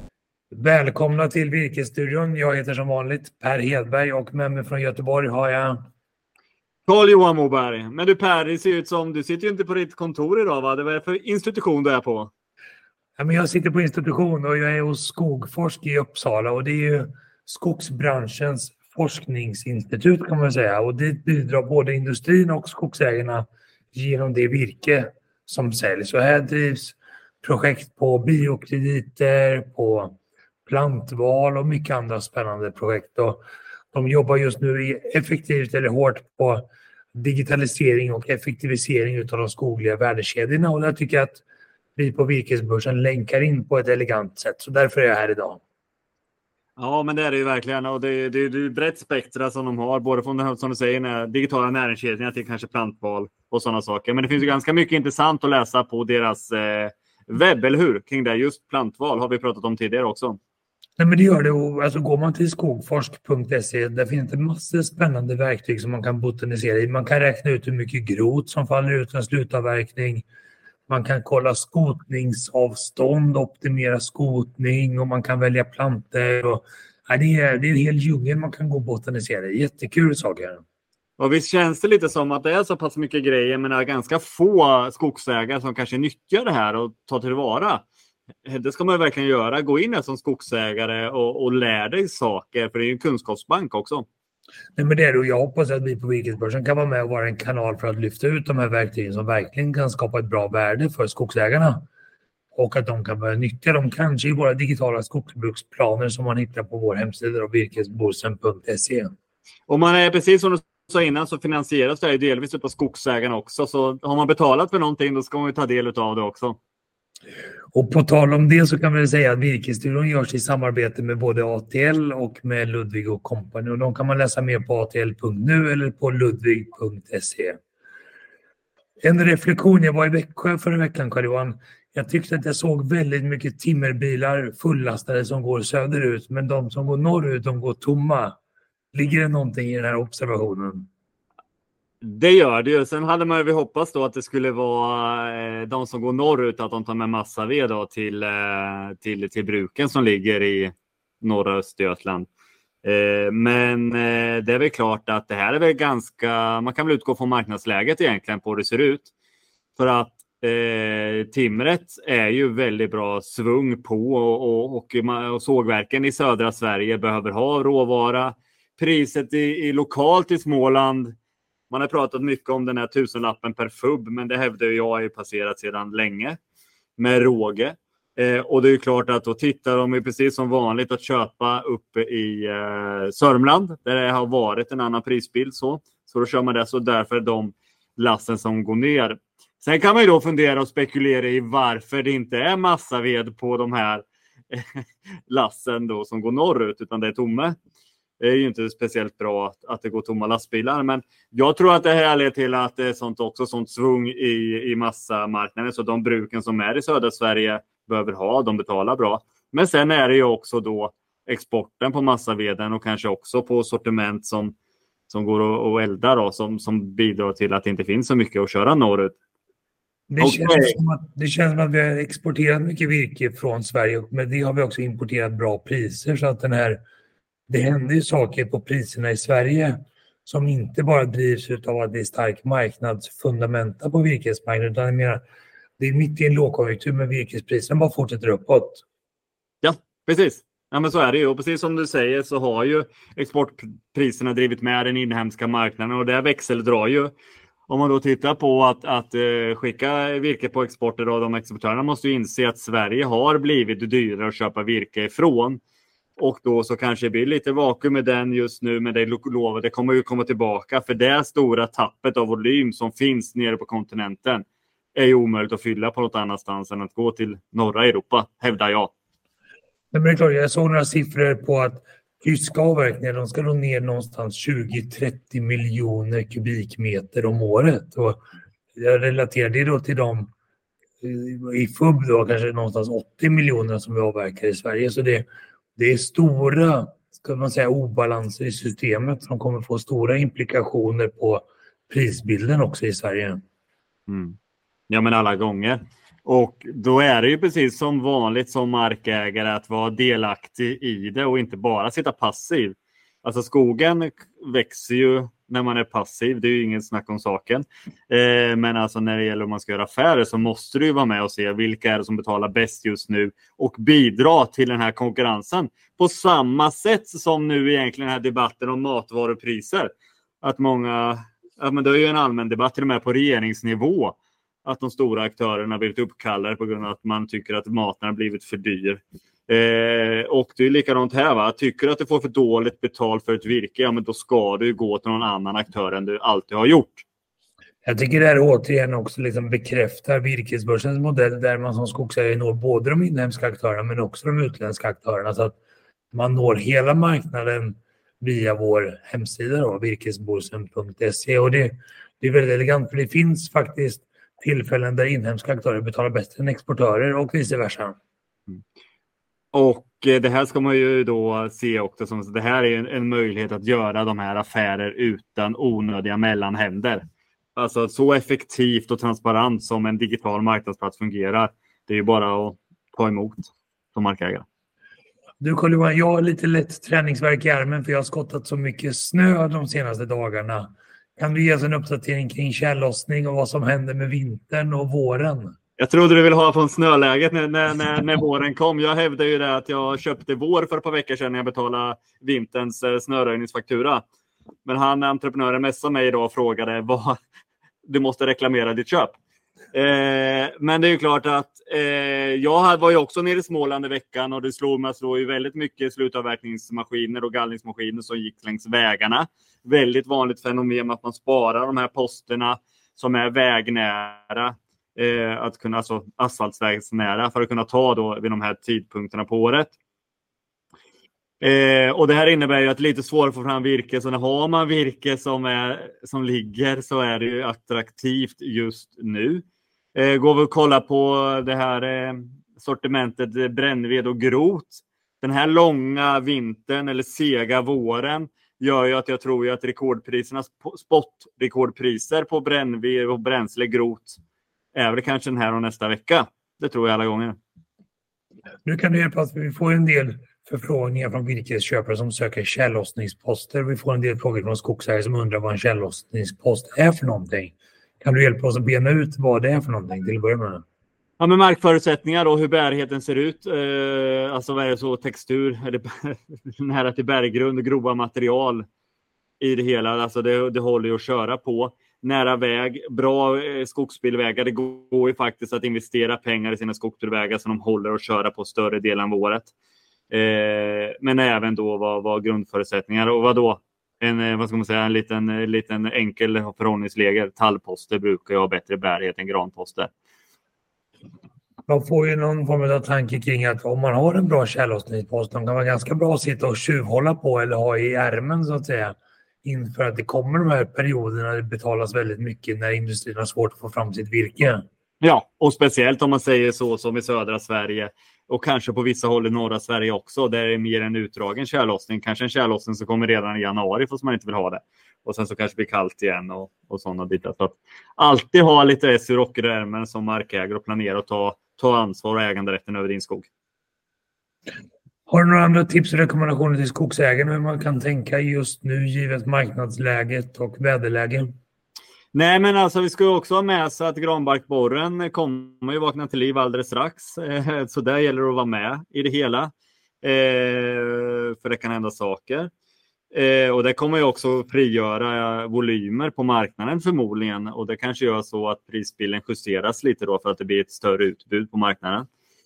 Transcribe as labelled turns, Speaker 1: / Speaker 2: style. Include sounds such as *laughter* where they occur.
Speaker 1: Välkomna till Virkesstudion. Jag heter som vanligt Per Hedberg och med mig från Göteborg har jag
Speaker 2: Carl-Johan Moberg. Men du Per, det ser ut som du sitter ju inte på ditt kontor idag va? Det är för institution du är på?
Speaker 1: Ja, men jag sitter på institution och jag är hos Skogforsk i Uppsala och det är ju skogsbranschens forskningsinstitut kan man säga och det bidrar både industrin och skogsägarna genom det virke som säljs. Och här drivs projekt på biokrediter, på plantval och mycket andra spännande projekt. Och de jobbar just nu effektivt eller hårt på digitalisering och effektivisering av de skogliga värdekedjorna och där tycker jag att vi på virkesbörsen länkar in på ett elegant sätt. Så därför är jag här idag.
Speaker 2: Ja, men det är det ju verkligen. Och det, det, det är brett spektra som de har, både från det som du säger, digitala näringskedjorna till kanske plantval och sådana saker. Men det finns ju ganska mycket intressant att läsa på deras eh, webb, eller hur? Kring det. Just plantval har vi pratat om tidigare också.
Speaker 1: Nej, men det gör det. alltså, går man till skogforsk.se där finns det massor spännande verktyg som man kan botanisera i. Man kan räkna ut hur mycket grot som faller ut en slutavverkning. Man kan kolla skotningsavstånd, optimera skotning och man kan välja planter. Och, ja, det, är, det är en hel djungel man kan gå och botanisera i. Jättekul saker.
Speaker 2: Och visst känns det lite som att det är så pass mycket grejer men det är ganska få skogsägare som kanske nyttjar det här och tar tillvara. Det ska man verkligen göra. Gå in här som skogsägare och, och lär dig saker för det är en kunskapsbank också.
Speaker 1: Nej, men det är det jag hoppas att vi på Virkesbörsen kan vara med och vara en kanal för att lyfta ut de här verktygen som verkligen kan skapa ett bra värde för skogsägarna. Och att de kan börja nyttja dem kanske i våra digitala skogsbruksplaner som man hittar på vår hemsida virkesborsen.se.
Speaker 2: Och man är precis som du sa innan så finansieras det här delvis av skogsägarna också. Så har man betalat för någonting då ska man ju ta del av det också.
Speaker 1: Och på tal om det så kan man säga att Virkesstudion görs i samarbete med både ATL och med Ludvig och Company. Och de kan man läsa mer på atl.nu eller på ludvig.se. En reflektion, jag var i Växjö förra veckan Carl-Johan. Jag tyckte att jag såg väldigt mycket timmerbilar fullastade som går söderut, men de som går norrut, de går tomma. Ligger det någonting i den här observationen?
Speaker 2: Det gör det ju. Sen hade man ju hoppats då att det skulle vara eh, de som går norrut, att de tar med massa ved då till, eh, till, till bruken som ligger i norra Östergötland. Eh, men det är väl klart att det här är väl ganska, man kan väl utgå från marknadsläget egentligen på hur det ser ut. För att eh, timret är ju väldigt bra svung på och, och, och, och sågverken i södra Sverige behöver ha råvara. Priset i, i lokalt i Småland man har pratat mycket om den här tusenlappen per FUB. men det hävdar jag är passerat sedan länge med råge. Eh, och det är klart att då tittar de ju precis som vanligt att köpa uppe i eh, Sörmland där det har varit en annan prisbild. Så, så då kör man det. Så därför är de lassen som går ner. Sen kan man ju då fundera och spekulera i varför det inte är massaved på de här *laughs* lassen då som går norrut utan det är tomme. Det är ju inte speciellt bra att, att det går tomma lastbilar. Men jag tror att det här leder till att det är sånt också sånt svung i, i massamarknaden. Så de bruken som är i södra Sverige behöver ha, de betalar bra. Men sen är det ju också då exporten på massaveden och kanske också på sortiment som, som går att elda då, som, som bidrar till att det inte finns så mycket att köra norrut.
Speaker 1: Det, okay. känns som att, det känns som att vi har exporterat mycket virke från Sverige, men det har vi också importerat bra priser så att den här det händer ju saker på priserna i Sverige som inte bara drivs av att det är stark marknadsfundamenta på virkesmarknaden utan menar, det är mitt i en lågkonjunktur men virkespriserna bara fortsätter uppåt.
Speaker 2: Ja, precis. Ja, men så är det ju. Och precis som du säger så har ju exportpriserna drivit med den inhemska marknaden och det växeldrar ju. Om man då tittar på att, att eh, skicka virke på export idag, de exportörerna måste ju inse att Sverige har blivit dyrare att köpa virke ifrån. Och då så kanske det blir lite vakuum med den just nu, men det lovar det kommer ju komma tillbaka. För det stora tappet av volym som finns nere på kontinenten är ju omöjligt att fylla på något annanstans än att gå till norra Europa, hävdar jag.
Speaker 1: Men det är klart, jag såg några siffror på att tyska avverkningar de ska nog ner någonstans 20-30 miljoner kubikmeter om året. Och jag relaterar det då till de eh, i FUB då kanske någonstans 80 miljoner som vi avverkar i Sverige. Så det, det är stora ska man säga, obalanser i systemet som kommer få stora implikationer på prisbilden också i Sverige.
Speaker 2: Mm. Ja, men alla gånger. Och då är det ju precis som vanligt som markägare att vara delaktig i det och inte bara sitta passiv. Alltså skogen växer ju när man är passiv. Det är ju ingen snack om saken. Eh, men alltså när det gäller om man ska göra affärer så måste du ju vara med och se vilka är det som betalar bäst just nu och bidra till den här konkurrensen. På samma sätt som nu egentligen den här debatten om matvarupriser. Att många, ja, men det är ju en allmän debatt till och med på regeringsnivå att de stora aktörerna blivit uppkallade på grund av att man tycker att maten har blivit för dyr. Eh, och det är likadant här. Va? Tycker du att du får för dåligt betalt för ett virke, ja men då ska du gå till någon annan aktör än du alltid har gjort.
Speaker 1: Jag tycker det här återigen också liksom bekräftar virkesbörsens modell där man som skogsägare når både de inhemska aktörerna men också de utländska aktörerna. Så att man når hela marknaden via vår hemsida virkesbörsen.se. Och det, det är väldigt elegant för det finns faktiskt tillfällen där inhemska aktörer betalar bättre än exportörer och vice versa. Mm.
Speaker 2: Och eh, det här ska man ju då se också som det här är en, möjlighet att göra de här affärer utan onödiga mellanhänder. Alltså så effektivt och transparent som en digital marknadsplats fungerar. Det är ju bara att ta emot som markägare.
Speaker 1: Du Carl-Johan, jag har lite lätt träningsverk i armen för jag har skottat så mycket snö de senaste dagarna. Kan du ge oss en uppdatering kring tjällossning och vad som händer med vintern och våren?
Speaker 2: Jag trodde du ville ha från snöläget när, när, när, när våren kom. Jag hävdade ju det att jag köpte vår för ett par veckor sedan när jag betalade vinterns eh, snöröjningsfaktura. Men han, entreprenören, messade mig idag och frågade vad du måste reklamera ditt köp. Eh, men det är ju klart att eh, jag var ju också nere i Småland i veckan och det slog mig att det ju väldigt mycket slutavverkningsmaskiner och gallringsmaskiner som gick längs vägarna. Väldigt vanligt fenomen att man sparar de här posterna som är vägnära eh, att kunna, alltså asfaltsvägsnära för att kunna ta då vid de här tidpunkterna på året. Eh, och det här innebär ju att det är lite svårare att få fram virke, så när har man virke som, är, som ligger så är det ju attraktivt just nu. Eh, går vi och kollar på det här eh, sortimentet eh, brännved och grot. Den här långa vintern eller sega våren gör ju att jag tror ju att rekordpriserna, spot-rekordpriser på brännved och bränsle grot är väl kanske den här och nästa vecka. Det tror jag alla gånger.
Speaker 1: Nu kan du hjälpa oss. Vi får en del förfrågningar från virkesköpare som söker tjällossningsposter. Vi får en del frågor från skogsägare som undrar vad en tjällossningspost är för någonting. Kan du hjälpa oss att bena ut vad det är för någonting till att börja med?
Speaker 2: Ja, med markförutsättningar och hur bärigheten ser ut. Eh, alltså vad är det så textur? Är det *laughs* nära till berggrund, grova material i det hela. Alltså det, det håller ju att köra på nära väg, bra eh, skogsbilvägar. Det går ju faktiskt att investera pengar i sina skogsbilvägar som de håller att köra på större delen av året. Eh, men även då vad, vad grundförutsättningar och vad då? En, eh, vad ska man säga, en liten, eh, liten enkel förhållningsregel. Tallposter brukar ju ha bättre bärighet än granposter.
Speaker 1: Man får ju någon form av tanke kring att om man har en bra tjällossningspost, de kan vara ganska bra att sitta och tjuvhålla på eller ha i ärmen så att säga inför att det kommer de här perioderna det betalas väldigt mycket när industrin har svårt att få fram sitt virke.
Speaker 2: Ja, och speciellt om man säger så som i södra Sverige och kanske på vissa håll i norra Sverige också, där det är mer en utdragen tjällossning. Kanske en tjällossning som kommer redan i januari fast man inte vill ha det. Och sen så kanske det blir kallt igen och, och sådana bitar. Så att alltid ha lite S i rockärmen som markägare och planera och ta, ta ansvar och äganderätten över din skog.
Speaker 1: Har du några andra tips och rekommendationer till skogsägarna hur man kan tänka just nu givet marknadsläget och väderläget?
Speaker 2: Nej, men alltså vi ska också ha med oss att granbarkborren kommer ju vakna till liv alldeles strax. Eh, så där gäller det att vara med i det hela. Eh, för det kan hända saker. Eh, och det kommer ju också frigöra volymer på marknaden förmodligen. Och det kanske gör så att prisbilden justeras lite då för att det blir ett större utbud på marknaden.